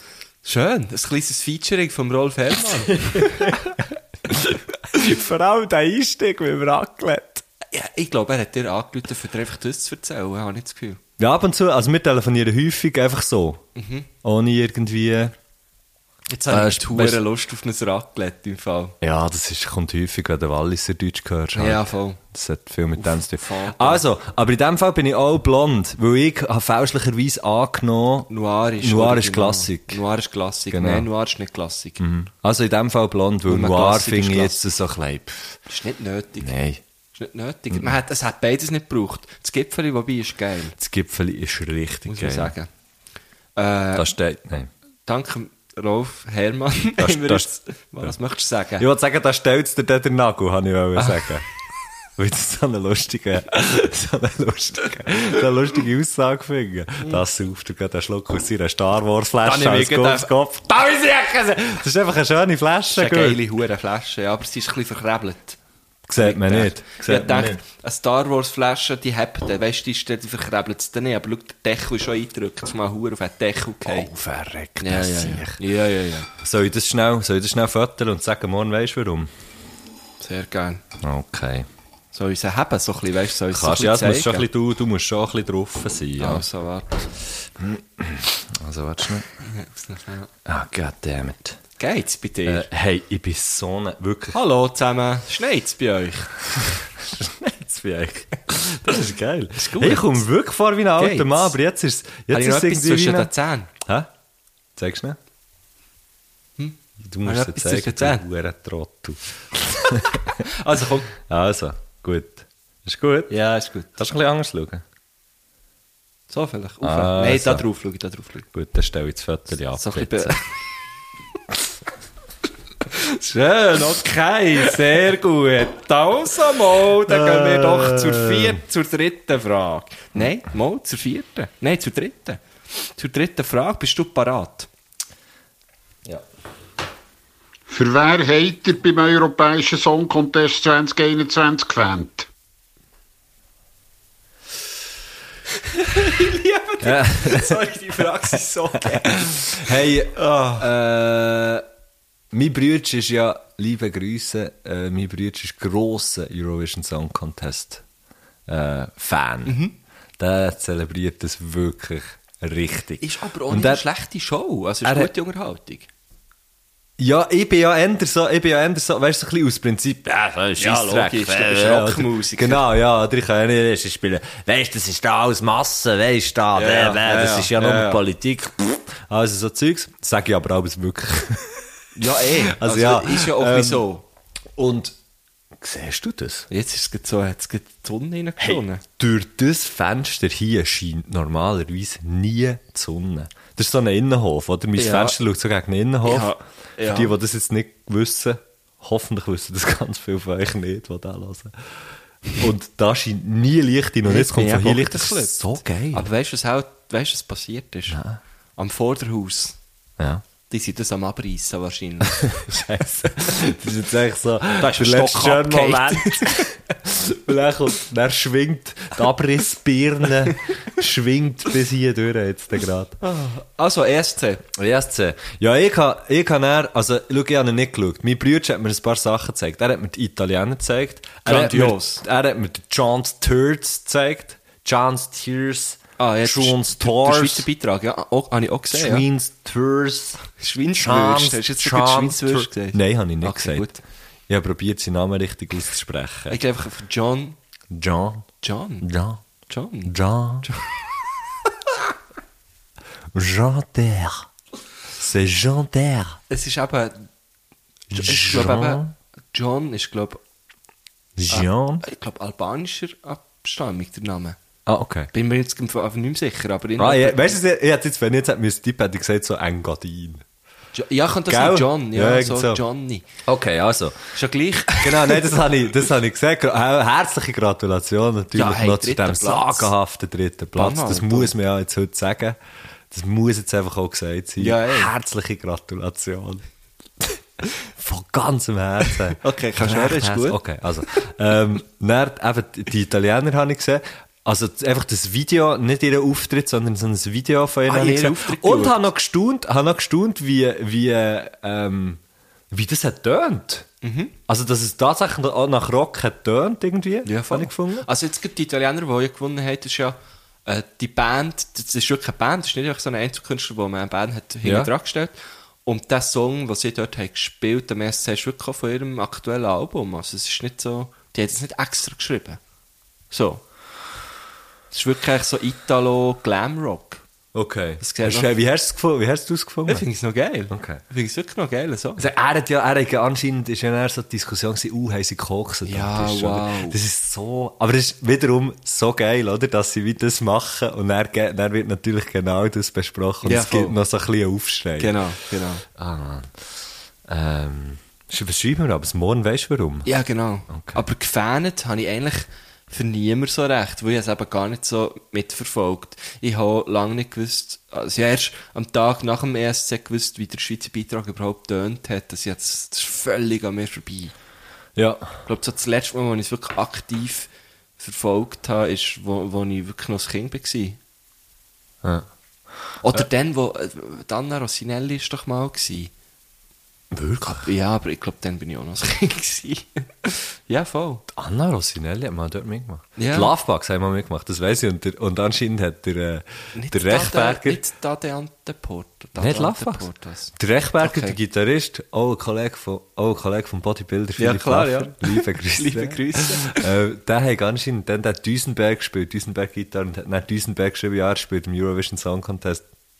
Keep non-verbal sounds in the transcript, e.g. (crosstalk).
Schön, ein kleines Featuring vom Rolf (laughs) Herrmann. Vor allem der Einstieg mit dem Raclette. ja, ich glaube, er hat dir angerufen, für dir einfach das zu erzählen, habe ich das Gefühl. Ja, ab und zu. Also, wir telefonieren häufig einfach so. Ohne irgendwie. Jetzt Äh, habe ich sp- ich weißt- hure Lust auf ein Raclette im Fall. Ja, das ist, kommt häufig, wenn du Walliser Deutsch hörst. Halt. Ja, voll. Das hat viel mit dem zu tun. Vater. Also, aber in dem Fall bin ich auch blond, weil ich habe fälschlicherweise angenommen. Noir ist, Noir ist original. Klassik. Noir ist Klassik. Genau. Nein, Noir ist nicht Klassik. Also in dem Fall blond, weil Und ein Noir Klassik finde ist ich jetzt so ein bisschen, pff, Ist nicht nötig. Nein. Ist nicht Mhm. nötig. Man hat, es hat beides nicht gebraucht. Das Gipfeli, wobei, ist geil, Das Gipfel ist richtig muss geil. man sagen. Äh, Das steht, nein. danke, Rolf Herrmann. Das- (laughs) haben wir das- jetzt- was möchtest du sagen? Ah. Ich wollte sagen, (laughs) da stellt dir dann den Nagel, habe ich wollen sagen. weil jetzt so eine lustige, (laughs) so eine lustige, so eine lustige Aussage finden. Das sauft dir gerade einen Schluck aus seiner Star Wars Flasche Mhm. Dann hab ich als mir gedacht- Kopf. Kopf. Da ist sie Das ist einfach eine schöne Flasche, Das ist eine gell? geile Hurenflasche, ja, aber sie ist ein bisschen verkrebelt. Sieht man nicht. Ich Sieht man dachte, nicht. eine Star Wars Flasche, die hebt, den, weißt du, die ist dort, die verkrebelt es dann nicht. Aber schau, der Deckel ist schon eingedrückt, es ist mal Huren auf den Deckel gefallen. Oh, verreckt, ja, das ja, sehe ja. ich. ja, ja, ja. Soll ich das schnell, soll ich das schnell föteln und sagen, morgen weisst du warum? Sehr geil. Okay. Soll ich sie haben, so ein bisschen, weißt du, soll ich sie Kannst, ja, so es muss schon ein zeigen? bisschen, du, du musst schon ein bisschen drauf sein. Ja. Also, warte. Also, warte schnell. Ah, goddammit. Geht's bei dir? Äh, hey, ich bin so ne, wirklich Hallo zusammen, schneit's bei euch? jetzt bei (laughs) euch. Das ist geil. Ist gut. Hey, ich komme wirklich vor wie ein alter Geht's? Mann, aber jetzt ist Habe jetzt ich noch etwas ist es irgendwie zwischen wie den eine- Zähnen? Hä? Zeigst du nicht? Habe Du musst ich es etwas zeigen, zwischen den du Hurentrottel. Also komm. Also, gut. Ist gut? Ja, ist gut. Kannst du ein bisschen anders schauen? So vielleicht. Auf. Ah, Nein, da so. drauf schaue ich, da drauf schaue ich. Gut, dann stelle ich das Viertel ab. So ein jetzt. bisschen (laughs) Schön, okay, sehr gut. Also mal, dann gehen wir doch zur vierten, zur dritten Frage. Nein, mal zur vierten. Nein, zur dritten. Zur dritten Frage, bist du parat? Für wer habt ihr beim Europäischen Song Contest 2021 gewählt? Sorry, die Frage ist so geil. Hey, Ah. äh, mein Bruder ist ja, liebe Grüße, äh, mein Bruder ist grosser Eurovision Song Contest äh, Fan. Mhm. Der zelebriert das wirklich richtig. Ist aber auch Und nicht er- eine schlechte Show, also ist er eine hat- gute Unterhaltung. Ja, ich bin ja eher so, ich bin ja eher so, weißt du, so ein bisschen aus Prinzip, ja, so ist Ja, Scheissdreck, logisch, äh, das ist ja, Rockmusik. oder- Genau, ja, oder ich kann ja nicht spielen. Weißt du, das ist da alles Masse, weißt du, da, Ja, ja, bäh, bäh, das ja, ist ja, nur ja, ja. Politik. Pff, Also so Zeugs, sage ich aber alles wirklich. Ja, eh. Also ja, Ist ja auch ähm, ähm, so. Und siehst du das? Jetzt ist es gerade so, hat es gerade die Sonne reingeschonnen. Durch das Fenster hier scheint normalerweise nie die Sonne. Das ist so ein Innenhof, oder? Mein Ja. Fenster schaut so gegen den Innenhof. Ja, Für ja. die, die das jetzt nicht wissen, hoffentlich wissen das ganz viele von euch nicht, die da hören. Und da scheint nie Licht hin und jetzt kommt von hier Licht. Das ist so geil. Aber weißt du, was, halt, weißt, du, was passiert ist? Am Vorderhaus, ja. die sind das am Abreißen (laughs) wahrscheinlich. Scheiße. Das ist jetzt echt so Da ist ein Stock abgehängt. Moment. (laughs) Und dann, kommt, dann schwingt die Abrissbirne, (laughs) schwingt bis hier durch jetzt gerade. also, E SC. ESC. Ja, ich kann, ich kann er, also, schau, ich habe ihn nicht geschaut. Mein Bruder hat mir ein paar Sachen gezeigt. Er hat mir die Italiener gezeigt. Er hat mir- Grandios. Er hat mir die Chance Turds gezeigt. Chance Tears. Ah, ja, Chance Der Schweizer Tors. Beitrag, ja, auch, habe ich auch gesehen. Ja. Schweins Tours. Schweinswürst. Hast du jetzt gerade Schweinswürst gesagt? Nein, habe ich nicht Okay, gesagt. gut. Ich habe probiert, seinen Namen richtig auszusprechen. Ich glaube, einfach John. John. John. John. John. (laughs) Jean. Jean Terre. C'est Jean Terre. Es ist eben. Ich glaube eben. Jean. John ist, glaube Jean. ich, glaube albanischer Abstammung, der Name. Ah, okay. Bin mir jetzt im Fall einfach nicht mehr sicher, aber in Ah, ja, weißt du, ich hätte jetzt, wenn ich jetzt hätte müssen tippen, hätte ich gesagt, so Engadin. Jo ja, kann das Gell? sein, John, ja, Ja, so, irgend so. Johnny. Okay, also. Ist ja gleich. Genau, nein, das habe ich, das habe ich gesagt. Gra- äh, Herzliche Gratulation natürlich Ja, hey, noch zu dritter diesem Platz. Genau, sagenhaften dritten Platz. Banal, Das muss man ja jetzt heute sagen. Das muss jetzt einfach auch gesagt sein. Ja, ey. Herzliche Gratulation. Von ganzem Herzen. (laughs) Okay, kannst du hören, ist gut. Okay, also. Ähm, dann, eben, die- die Italiener habe ich gesehen. Also z- einfach das Video, nicht ihren Auftritt, sondern so ein Video von ihnen Ah, habe ich ihren gesehen. Auftritt Und geschaut. habe noch gestaunt, habe noch gestaunt wie, wie, äh, ähm, wie das hat tönt. Mhm. Also, dass es tatsächlich auch nach Rock hat tönt irgendwie, habe ich gefunden. Also jetzt gibt die Italiener, die ja gewonnen haben, das ist ja äh, die Band, das ist wirklich eine Band, das ist nicht einfach so ein Einzelkünstler, wo man eine Band hat hinten Ja. dran gestellt. Und der Song, den sie dort haben gespielt haben, ist wirklich auch von ihrem aktuellen Album. Also es ist nicht so, die haben es nicht extra geschrieben. So. Es ist wirklich so Italo-Glamrock. Okay. Das sieht Hast, noch- du- wie hast du es gefunden? Wie hast du es Ich gefunden? finde es noch geil. Okay. Ich finde es wirklich noch geil, so. Also, er hat ja, er hat ja anscheinend, ist ja eher so die Diskussion gewesen, uh, haben sie gekokst. Ja, das ist schon- wow. Das ist so, aber das ist wiederum so geil, oder? Dass sie wie das machen und dann, ge- dann wird natürlich genau das besprochen und Ja, es voll. gibt noch so ein bisschen Aufschrei. Genau, genau. Ah, Mann. Ähm, Das überschreiben wir, aber das morgen weißt du warum. Ja, genau. Aber gefähnet habe ich eigentlich für niemand so recht, weil ich es eben gar nicht so mitverfolgt. Ich habe lange nicht gewusst, also ich habe erst am Tag nach dem ESC gewusst, wie der Schweizer Beitrag überhaupt tönt hat. Das ist jetzt das ist völlig an mir vorbei. Ja. Ich glaube, so das letzte Mal, als ich es wirklich aktiv verfolgt habe, ist, wo, wo ich wirklich noch ein Kind war. ja. Oder dann, wo äh, Anna Rossinelli ist doch mal gsi. Wirklich? Ja, aber ich glaube, dann bin ich auch noch ein Kind (laughs) gsi. ja, voll. Anna Rossinelli hat mal dort mitgemacht. Ja. Die Lovebugs haben mal mitgemacht, das weiß ich. Und, der, und anscheinend hat der, äh, der Tade- Rechberger... Nicht Tade Anteporto. Tade Nicht Lovebugs? Anteportos. Der Rechberger, Okay. der Gitarrist, auch ein Kollege von, auch ein Kollege vom Bodybuilder Ja, klar, Laffer. ja. (laughs) Liebe Grüße. Liebe Grüße. äh, der hat anscheinend dann den Duisenberg gespielt, Duisenberg Gitarre, und hat dann Duisenberg geschrieben, ja, er spielt im Eurovision Song Contest.